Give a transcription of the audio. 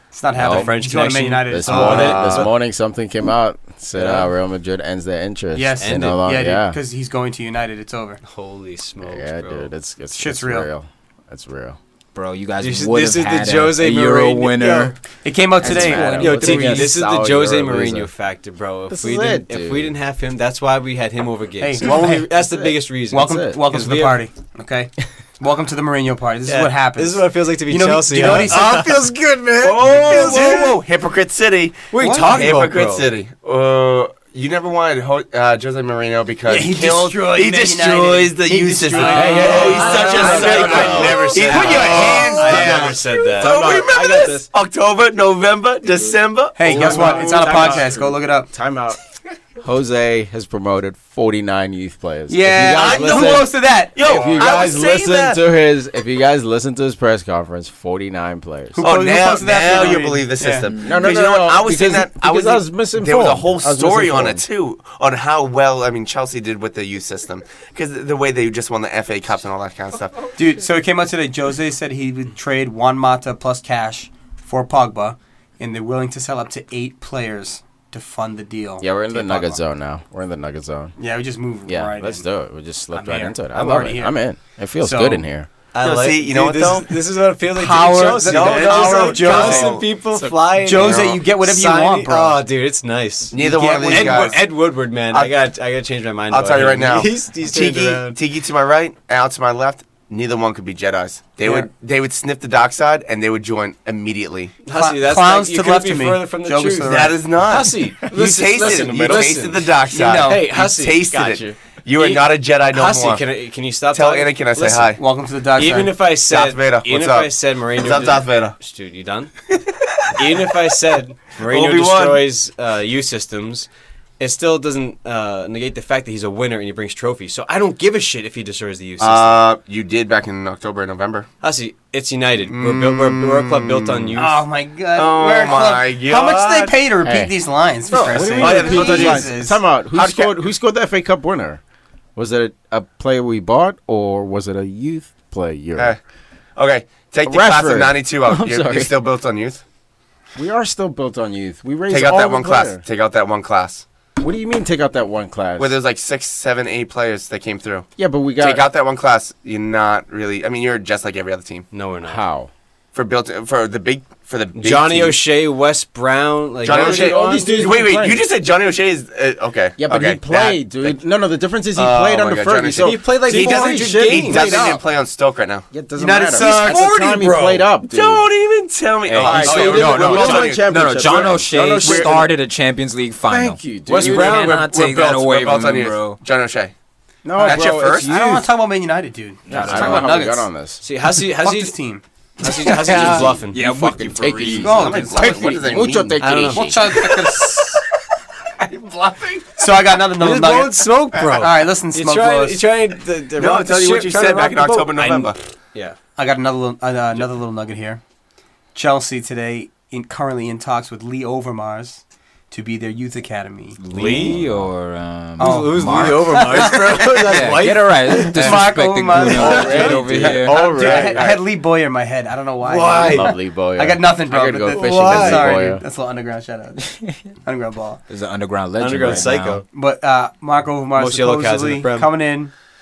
It's not happening. French He's going to Man United. connection. Oh, This It's not morning, happening. Uh, this morning, something came out said Yeah. uh, Real Madrid ends their interest. Yes. in End a it. long- yeah, yeah, dude, because he's going to United. It's over. Holy smokes, yeah, bro! dude, it's it's, Shit's it's real. It's real. Bro, you guys This is- would this have is had the Jose a, a Euro Mourinho. winner. It came out That's today. mad. Yo, What do you Timmy, mean? this is the Solid Jose Euro Mourinho loser. factor, bro. If This we is didn't, it, if dude. we didn't have him, that's why we had him over Gibbs. Hey, Well, that's the it. biggest reason. Welcome, That's it. welcome to the Because we party. Okay, welcome to the Mourinho party. This Yeah, is what happens. This is what it feels like to be You know- Chelsea. you know what he said? Oh, it feels good, man. Whoa, Oh, whoa, whoa, hypocrite city. What are you What? talking about, Hypocrite bro? city. Uh, you never wanted Ho- uh, Jose Mourinho because Yeah, he killed- destroyed he Man destroys United. the He youth destroyed- system. Hey, hey, oh, hey, he's such a I psycho. never- I never he said put that. your hands I down. never said that. Don't I remember got this? October, November, December. hey, Oh, guess what? It's on a time out. podcast. Go look it up. Time out. Jose has promoted 49 youth players. Yeah, If I you know guys who listen, goes to that. Yo, if you I guys was saying listen that. to his, if you guys listen to his press conference, 49 players. Who- Oh, posted- now, posted that now for you me? believe the Yeah. system. No, no, Because no, you know no, what? I was saying because- that. I because was, I was misinformed. There was a whole I was story on it misinformed. too, on how well I mean Chelsea did with the youth system, because the way they just won the FA Cups and all that kind of stuff. Dude, so it came out today. Jose said he would trade Juan Mata plus cash for Pogba, and they're willing to sell up to eight players to fund the deal. Yeah, we're in to the Pogba. nugget zone now. We're in the nugget zone. Yeah, we just moved Yeah, right let's in. do it. We just slipped I'm right here. into it. I I'm love already it. here. I'm in. It feels So- good in here. I No, like, see, you dude, know what, this is- though? This is what it feels like Power- to be Chelsea. no, man. the power Just of Jose. constant people flying. Jose, you get whatever you Signing- want, bro. Oh, dude, it's nice. Neither You one can't of win. these Ed, guys. Wo- Ed Woodward, man, I'll- I got I got to change my mind. I'll about tell you him. right now. he's he's turned Tiki, around. Tiki to my right, Al to my left. Neither one could be Jedi's. They Yeah. would they would sniff the dockside and they would join immediately. Hussey, that's Clowns like, you to couldn't left be of me. further from the Jokers truth. to the That is not. Hussey, you listen, tasted listen, it. man, You listen. tasted the dockside. You know. Hey, You Hussey, tasted got it. you. are He- not a Jedi no Hussey, more. can I, can you stop? Tell talking? Anakin I say Listen, hi. Welcome to the dark Even side. if I said, Darth Vader, even what's if up? I said Mourinho, What's up, Darth Vader? Shh, Dude, you done? even if I said Mourinho Obi-Wan. destroys uh, U systems, it still doesn't uh, negate the fact that he's a winner and he brings trophies. So I don't give a shit if he destroys the U system. Uh, you did back in October and November. Hussey, it's United. We're, built, we're, we're a club built on youth. Oh my god. Oh We're a club. my How much God. they pay to repeat Hey. these lines? For What Christ's do sake. you mean? Oh, yeah, the Philippines. Jesus. Time out. Who How- scored? Who scored the FA Cup winner? Was it a player we bought or was it a youth player? Eh, okay, take the class of Rashford. '92 out. I'm You're, you're sorry. still built on youth. we are still built on youth. We raised Take out all that the one player. class. Take out that one class What do you mean take out that one class? where there's like six, seven, eight players that came through. yeah, but we got Take out that one class. You're not really. I mean, you're just like every other team No, we're not. how? for built for the big for the big Johnny team. O'Shea, Wes Brown, like Johnny all O'Shea. all these dudes wait, were wait. playing. You just said Johnny O'Shea is uh, okay. Yeah, but okay, he played, that- dude. No, no, the difference is he Oh played my under God, Fergie. Johnny So O'Shea. He played like He 400 doesn't, games. he Played doesn't even up. play on Stoke right now. Yeah, it doesn't United matter. sucks. At the time he played up, dude. Don't even tell me. Hey, he oh, still- yeah, no, no, we're no, talking- Johnny- No, no. Championships, John right. O'Shea, John O'Shea- started a Champions League final. Thank you, dude. Wes You Brown, we're- cannot take we're that built- away we're built from on him, you. bro. John O'Shea. No, That's bro, your it's first? youth. I don't want to talk about Man United, dude. I Let's don't talk know about how we Nuggets. got on this. See, Hussey, Fuck Hussey's, this team. Hussey, Hussey's just bluffing. Yeah, fucking take it easy. Go on, Like, dude. what- what does that Mucho mean? take I don't it know. easy. We'll try to- I'm bluffing. so I got another You're number just blowing nugget. smoke, bro. All right, listen, You smoke try, blowers. you try to, to No, I'll rock the tell you what ship, you try to said rock back in the boat. October, I- November. Yeah. I got another little, uh, another little nugget here. Chelsea today in currently in talks with Lee Overmars to be their youth academy. Lee or um, Oh, Who's Mark? Lee Overmars, bro? That's Yeah, white. get it right. Disrespecting Mark Kuno. Overmars. Get over here. All Dude, I, right. had, I had Lee Boyer in my head. I don't know why. Why? Lovely boy. I got nothing, bro. I gotta but go that- fishing. Why? Lovely Sorry, boy. dude. That's a little underground shout out. underground ball. There's an underground legend. Underground right psycho. now. But uh, Mark Overmars Most yellow cards in the supposedly Prem. coming in,